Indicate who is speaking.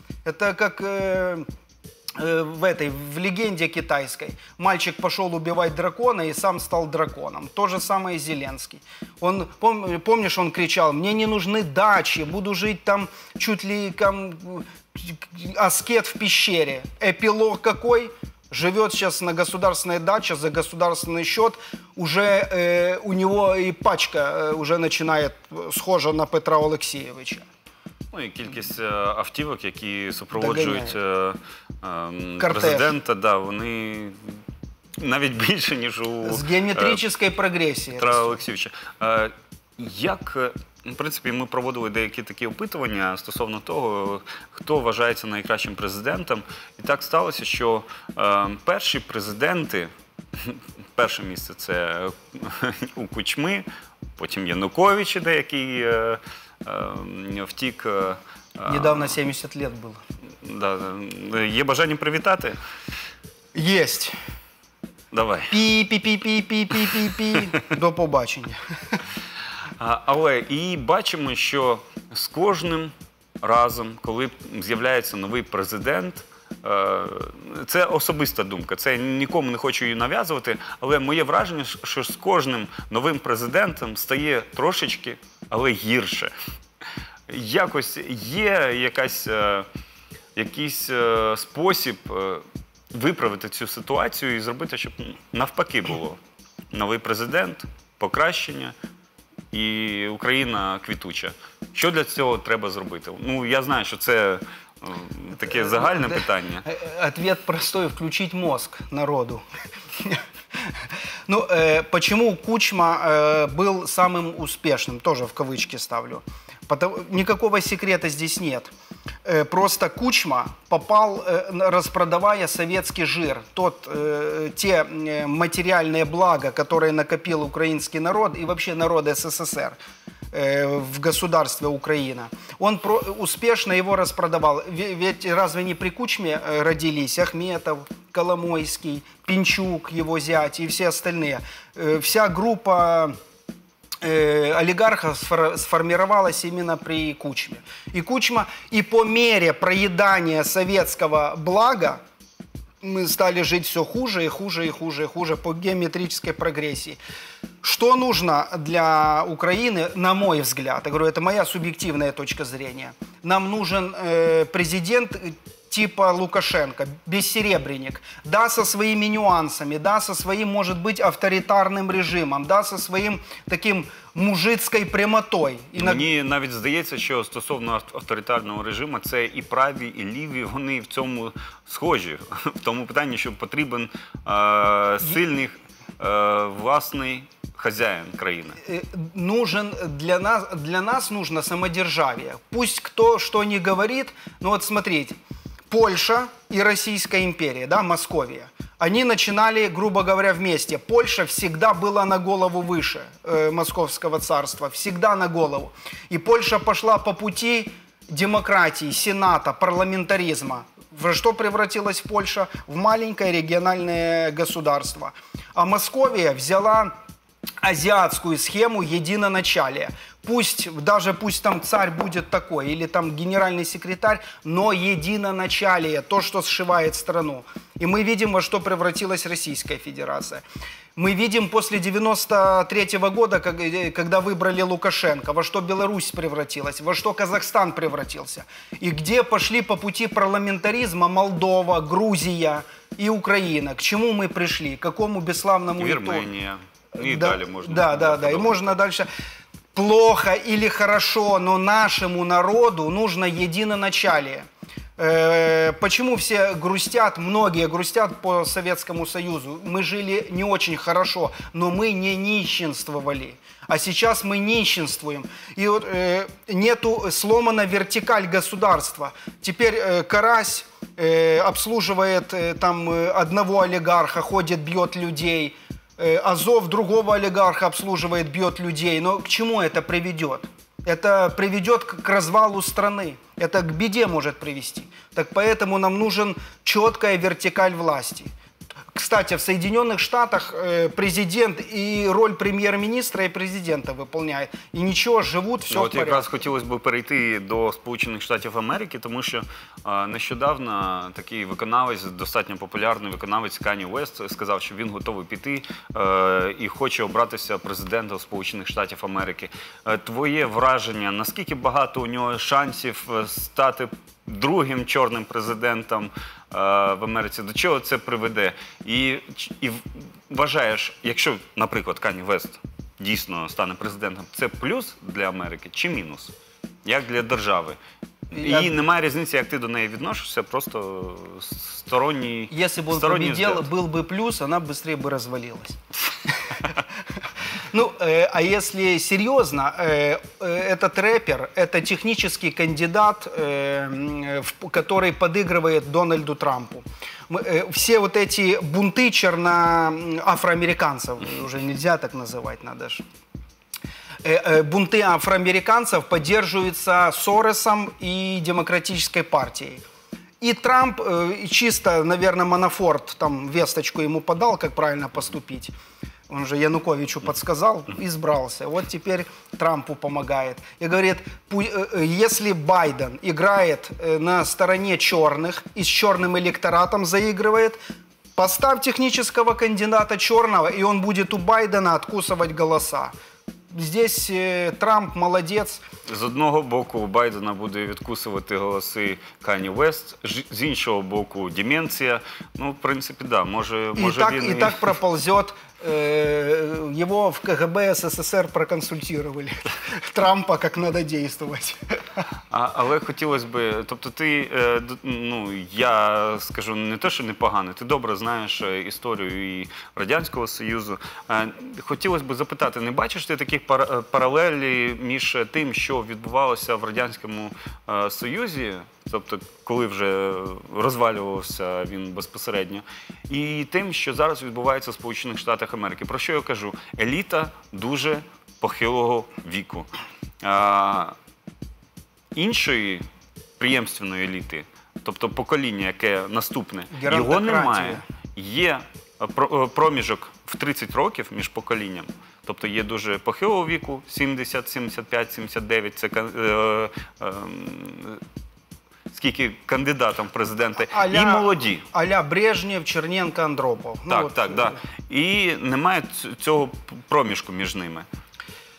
Speaker 1: Это как э, э, в этой, в легенде китайской. Мальчик пошел убивать дракона и сам стал драконом. То же самое и Зеленский. Он, пом, помнишь, он кричал, мне не нужны дачи, буду жить там чуть ли там, аскет в пещере. Эпилог какой? живет сейчас на государственной даче за государственный счет, уже э, у него и пачка э, уже начинает э, схожа на Петра Олексійовича.
Speaker 2: Ну и кількість е, автівок, які супроводжують е, е, президента, да, вони навіть більше, ніж у
Speaker 1: З геометричної прогресії.
Speaker 2: Петра Олексійовича. Е, Як в принципі, ми проводили деякі такі опитування стосовно того, хто вважається найкращим президентом. І так сталося, що е, перші президенти, перше місце це у Кучми, потім Януковича, деякий е, е, втік. Е,
Speaker 1: Недавно 70 лет було.
Speaker 2: Да, Є бажання привітати?
Speaker 1: Єсть.
Speaker 2: Давай.
Speaker 1: Пі-пі-пі-пі-пі-пі-пі. До побачення.
Speaker 2: Але і бачимо, що з кожним разом, коли з'являється новий президент, е, це особиста думка. Це нікому не хочу її нав'язувати, але моє враження, що з кожним новим президентом стає трошечки, але гірше. Якось є якась, е, якийсь е, спосіб виправити цю ситуацію і зробити, щоб навпаки було новий президент, покращення і Україна квітуча. Що для цього треба зробити? Ну я знаю, що це е, таке загальне питання.
Speaker 1: Е, е, ответ простой: включить мозк народу. Ну, э, Кучма був был самым успешным, в кавички ставлю. Потому, никакого секрета здесь нет. Э, просто Кучма попал, э, распродавая советский жир, тот, э, те материальные блага, которые накопил украинский народ и вообще народ СССР в государстве Украина. Он про, успешно его распродавал. Ведь разве не при Кучме родились Ахметов, Коломойский, Пинчук, его зять и все остальные? Вся группа э, олигархов сформировалась именно при Кучме. И Кучма, и по мере проедания советского блага, мы стали жить все хуже и хуже и хуже и хуже по геометрической прогрессии. Что нужно для Украины, на мой взгляд, я говорю, это моя субъективная точка зрения, нам нужен э, президент типа Лукашенко, бессеребренник, да, со своими нюансами, да, со своим, может быть, авторитарным режимом, да, со своим таким мужицкой мужицькою прямотою.
Speaker 2: І Мені навіть здається, що стосовно авторитарного режима, это и праві, и ліві, они в этом схожи. в том вопросе, что потребен е, сильний е, власний хозяин страны.
Speaker 1: Нужен для нас, для нас нужно самодержавие. Пусть кто что не говорит, но вот смотрите, Польша и Российская империя, да, Московия, они начинали, грубо говоря, вместе. Польша всегда была на голову выше э, Московского царства, всегда на голову. И Польша пошла по пути демократии, сената, парламентаризма. Во что превратилась Польша? В маленькое региональное государство. А Московия взяла азиатскую схему единоначалия пусть, даже пусть там царь будет такой, или там генеральный секретарь, но единоначалие, то, что сшивает страну. И мы видим, во что превратилась Российская Федерация. Мы видим после 93 -го года, э, когда выбрали Лукашенко, во что Беларусь превратилась, во что Казахстан превратился. И где пошли по пути парламентаризма Молдова, Грузия и Украина. К чему мы пришли, к какому бесславному
Speaker 2: Германия. И
Speaker 1: да,
Speaker 2: далее можно.
Speaker 1: Да, да, да. И можно дальше. Плохо или хорошо, но нашему народу нужно единоначалие. Э, Почему все грустят, многие грустят по Советскому Союзу? Мы жили не очень хорошо, но мы не нищенствовали. А сейчас мы нищенствуем. И вот э, нету сломана вертикаль государства. Теперь э, Карась э, обслуживает э, там э, одного олигарха, ходит, бьет людей. Э, Азов другого олигарха обслуживает, бьет людей. Но к чему это приведет? Это приведет к развалу страны. Это к беде может привести. Так поэтому нам нужен четкая вертикаль власти. кстати, в Соединенных Штатах э, президент и роль премьер-министра и президента выполняет. И ничего, живут, все
Speaker 2: ну,
Speaker 1: в порядку.
Speaker 2: якраз хотілося б перейти до Сполучених Штатів Америки, тому що нещодавно такий виконавець, достатньо популярний виконавець Кані Уест, сказав, що він готовий піти е, і хоче обратися президентом Сполучених Штатів Америки. Е, твоє враження, наскільки багато у нього шансів е, стати другим чорним президентом в Америці? До чого це приведе? І, і вважаєш, якщо, наприклад, Кані Вест дійсно стане президентом, це плюс для Америки чи мінус? Як для держави? Їй немає різниці, як ти до неї відносишся, просто э, сторонній
Speaker 1: Если бы он
Speaker 2: сторонний
Speaker 1: победил,
Speaker 2: взгляд.
Speaker 1: был бы плюс, она быстрее бы развалилась. Ну, э, а если серьезно, э, э, этот рэпер – это технический кандидат, э, в- который подыгрывает Дональду Трампу. Э, все вот эти бунты черно-афроамериканцев, уже нельзя так называть, надо же бунты афроамериканцев поддерживаются Соросом и Демократической партией. И Трамп э, чисто, наверное, Манафорт там весточку ему подал, как правильно поступить. Он же Януковичу подсказал, избрался. Вот теперь Трампу помогает. И говорит, э, э, если Байден играет э, на стороне черных и с черным электоратом заигрывает, поставь технического кандидата черного, и он будет у Байдена откусывать голоса здесь Трамп молодец.
Speaker 2: З одного боку, у Байдена буде відкусувати голоси Кані Вест, з іншого боку, деменція. Ну, в принципі, да, може, може і
Speaker 1: так,
Speaker 2: він...
Speaker 1: І так проползет э, Его в КГБ СССР проконсультировали. Трампа, как надо действовать.
Speaker 2: Але хотілося б, тобто ти, е, ну я скажу не те, що непогано, ти добре знаєш е, історію і Радянського Союзу. Е, Хотілося б запитати, не бачиш ти таких е, паралелі між тим, що відбувалося в Радянському Союзі, тобто коли вже розвалювався він безпосередньо, і тим, що зараз відбувається в Сполучених Штатах Америки. Про що я кажу? Еліта дуже похилого віку. А, іншої преємственної еліти, тобто покоління, яке наступне, його немає. Є е, про- проміжок в 30 років між поколінням. Тобто є дуже похилого віку, 70, 75, 79, це е, е, м, скільки кандидатам в президенти, і молоді.
Speaker 1: Аля Брежнєв, Черненко, Андропов. Ну,
Speaker 2: Так,
Speaker 1: вот,
Speaker 2: так, да. І немає цього проміжку між ними.